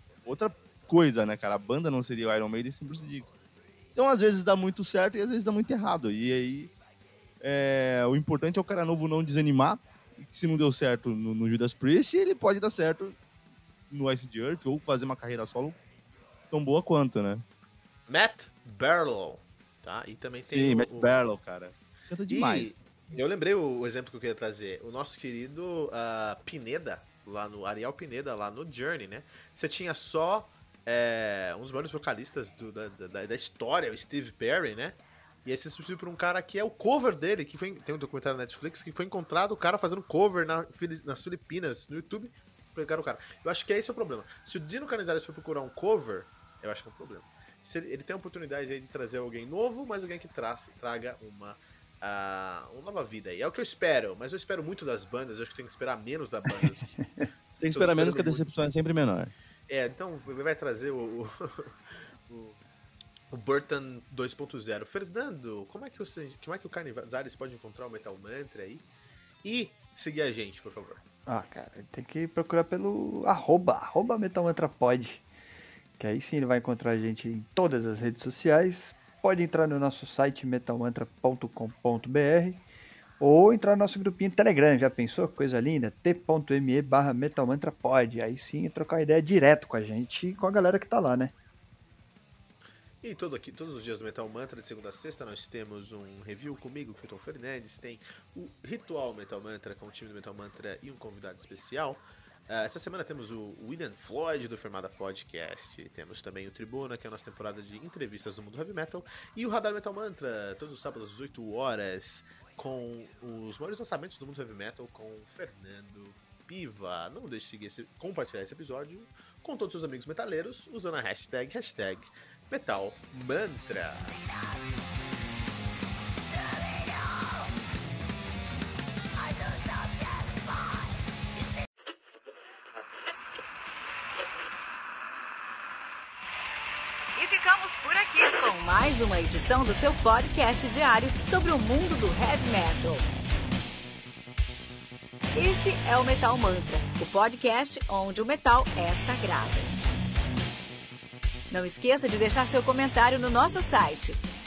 outra coisa, né, cara? A banda não seria o Iron Maiden sem Bruce Dixon. Então, às vezes dá muito certo e às vezes dá muito errado. E aí, é, o importante é o cara novo não desanimar. Se não deu certo no, no Judas Priest, ele pode dar certo no Ice Earth ou fazer uma carreira solo tão boa quanto, né? Matt Barlow, tá? E também tem Sim, o- Matt o- Barlow, cara. Canta demais. E eu lembrei o, o exemplo que eu queria trazer. O nosso querido ah, Pineda, lá no Ariel Pineda, lá no Journey, né? Você tinha só é, um dos maiores vocalistas do- da, da, da história, o Steve Perry, né? E aí você substituiu por um cara que é o cover dele, que foi, tem um documentário na Netflix, que foi encontrado o cara fazendo cover na, nas Filipinas, no YouTube, pegaram o cara. Eu acho que esse é o problema. Se o Dino Canizares for procurar um cover, eu acho que é um problema. Se ele, tem a oportunidade aí de trazer alguém novo, mas alguém que tra traga uma, ah, uma nova vida aí. É o que eu espero, mas eu espero muito das bandas, eu acho que tem que esperar menos das bandas. Tem que esperar menos que a decepção é sempre menor. É, então vai trazer o, o, o, o Burton 2.0. Fernando, como é que você, como é que o Canizares pode encontrar o Metal Mantra aí? E seguir a gente, por favor. Ah, cara, tem que procurar pelo arroba, arroba Metal Mantra Pod. Que aí sim ele vai encontrar a gente em todas as redes sociais. Pode entrar no nosso site metalmantra.com.br ou entrar no nosso grupinho Telegram. Já pensou? Coisa linda? t.me barra metalmantrapod. Aí sim trocar ideia direto com a gente e com a galera que tá lá, né? E todo aqui, todos os dias do Metal Mantra, de segunda a sexta, nós temos um review comigo, Kilton Fernandes, tem o Ritual Metal Mantra com o time do Metal Mantra e um convidado especial. Ah, essa semana temos o William Floyd do Fermada Podcast, temos também o Tribuna, que é a nossa temporada de entrevistas do mundo heavy metal, e o Radar Metal Mantra, todos os sábados às 8 horas, com os maiores lançamentos do mundo heavy metal com Fernando Piva. Não deixe de seguir esse, compartilhar esse episódio com todos os seus amigos metaleiros usando a hashtag, hashtag Metal E ficamos por aqui com mais uma edição do seu podcast diário sobre o mundo do heavy metal. Esse é o Metal Mantra, o podcast onde o metal é sagrado. Não esqueça de deixar seu comentário no nosso site